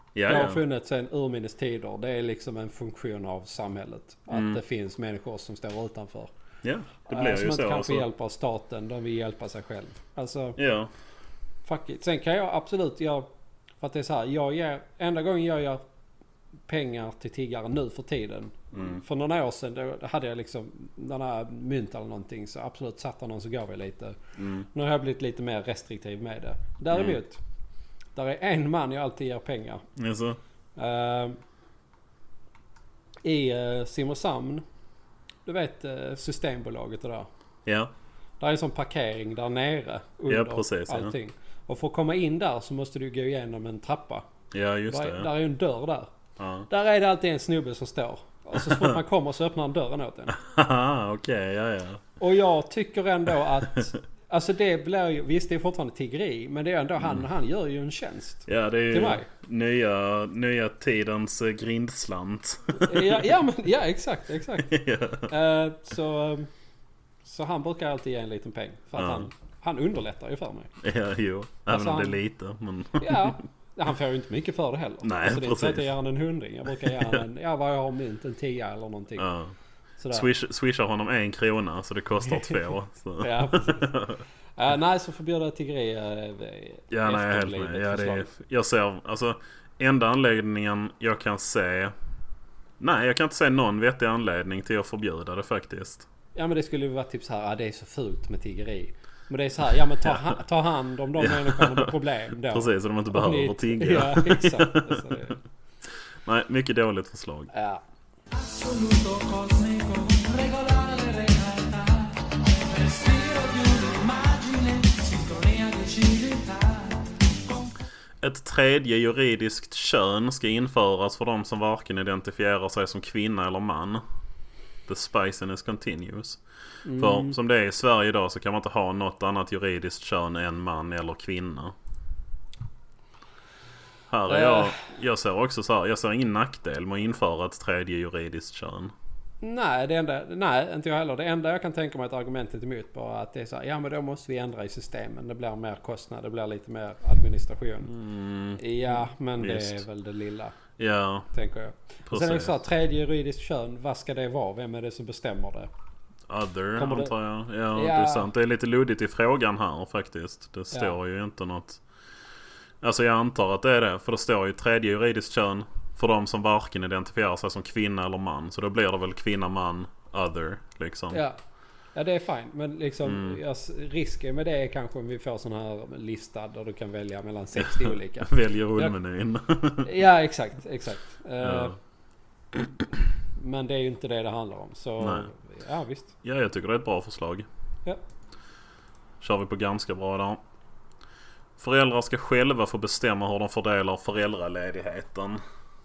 Ja, Det har ja. funnits sedan urminnes tider. Det är liksom en funktion av samhället. Att Mm. det finns människor som står utanför. ja det Eh, blir som ju inte så. kan få Alltså. hjälp av staten. De vill hjälpa sig själv. Alltså, Ja, fuck it. Sen kan jag absolut... Jag, för att det är så här. Jag ger, enda gången jag ger pengar till tiggare nu för tiden. Mm. För några år sedan då hade jag liksom några mynt eller någonting. Så absolut satt jag någon så gav jag lite. mm. Nu har jag blivit lite mer restriktiv med det. Däremot. Där är en man jag alltid ger pengar. Alltså. Eh, I eh, Simrishamn, du vet eh, Systembolaget och där. Ja, Där är en sån parkering där nere under Ja, precis, ja. allting. Och för att komma in där så måste du gå igenom en trappa. ja just Där, är- det. där är ju en dörr där. Ja. Där är det alltid en snubbe som står. Och så fort man kommer så öppnar han dörren åt en. Haha, okej, ja ja. Och jag tycker ändå att... Alltså det blir ju... Visst det är fortfarande tiggeri. Men det är ändå Mm. han, han gör ju en tjänst. Ja, det Till är ju mig. nya, nya tidens eh, grindslant. Ja, ja, men, ja exakt, exakt. ja. Eh, så, så han brukar alltid ge en liten peng. För att Ja. han, han underlättar ju för mig. ja, jo. Även Alltså, om det är han- lite. Men... Ja, han får ju inte mycket för det heller. Nej, alltså, det är inte så att jag precis. ger honom en hundring. Jag brukar ge honom en, ja vad jag har mynt, en tia eller någonting. Ja. Sådär. Swish, swishar honom en krona så det kostar två. Så. Ja, precis. Eh, nej, så förbjuda tiggeri. Uh, Ja, nej, jag är helt med. Ja, det är, jag ser, alltså, enda anledningen jag kan se... Nej, jag kan inte se någon vettig anledning till att förbjuda det faktiskt. ja, men det skulle ju vara typ så här, ah, det är så fult med tiggeri. Men det är så här, ja men ta, ha, ta hand om de människorna med problem då. Precis, så de inte Om behöver ni- tigga. Ja, exakt. Alltså, det- Nej, mycket dåligt förslag. ja. assoluto cosmico, regolare regata, respiro di un'immagine, sintonia di civiltà. Ett tredje juridiskt kön ska införas för de som varken identifierar sig som kvinna eller man. The spiciness continues. Mm. För som det är i Sverige idag så kan man inte ha något annat juridiskt kön än man eller kvinna. Här är Eh. jag, jag ser också så här, jag ser ingen nackdel med att införa ett tredje juridiskt kön. Nej, det enda, nej, inte jag heller. Det enda jag kan tänka mig att argumentet emot bara att det är så här, ja men då måste vi ändra i systemen. Det blir mer kostnad, det blir lite mer administration. Mm, Ja, men det Visst. är väl det lilla, ja, tänker jag. Och sen är det precis. så här, tredje juridiskt kön, vad ska det vara? Vem är det som bestämmer det? Other Kommer det- antar jag. Ja, Ja. det är sant. Det är lite luddigt i frågan här faktiskt. Det står ju inte något... Alltså jag antar att det är det. För det står ju tredje juridiskt kön för de som varken identifierar sig som kvinna eller man. Så då blir det väl kvinna, man, other liksom. Ja, ja det är fint. Men liksom, Mm. jag s- risken med det är kanske om vi får sån här lista där du kan välja mellan 60 olika. Väljer rullmenyn. Ja, exakt, exakt. Eh, Ja. Men det är ju inte det det handlar om. Så, Nej. ja visst. ja, jag tycker det är ett bra förslag. Ja. Kör vi på ganska bra där. Föräldrar ska själva få bestämma hur de fördelar föräldraledigheten.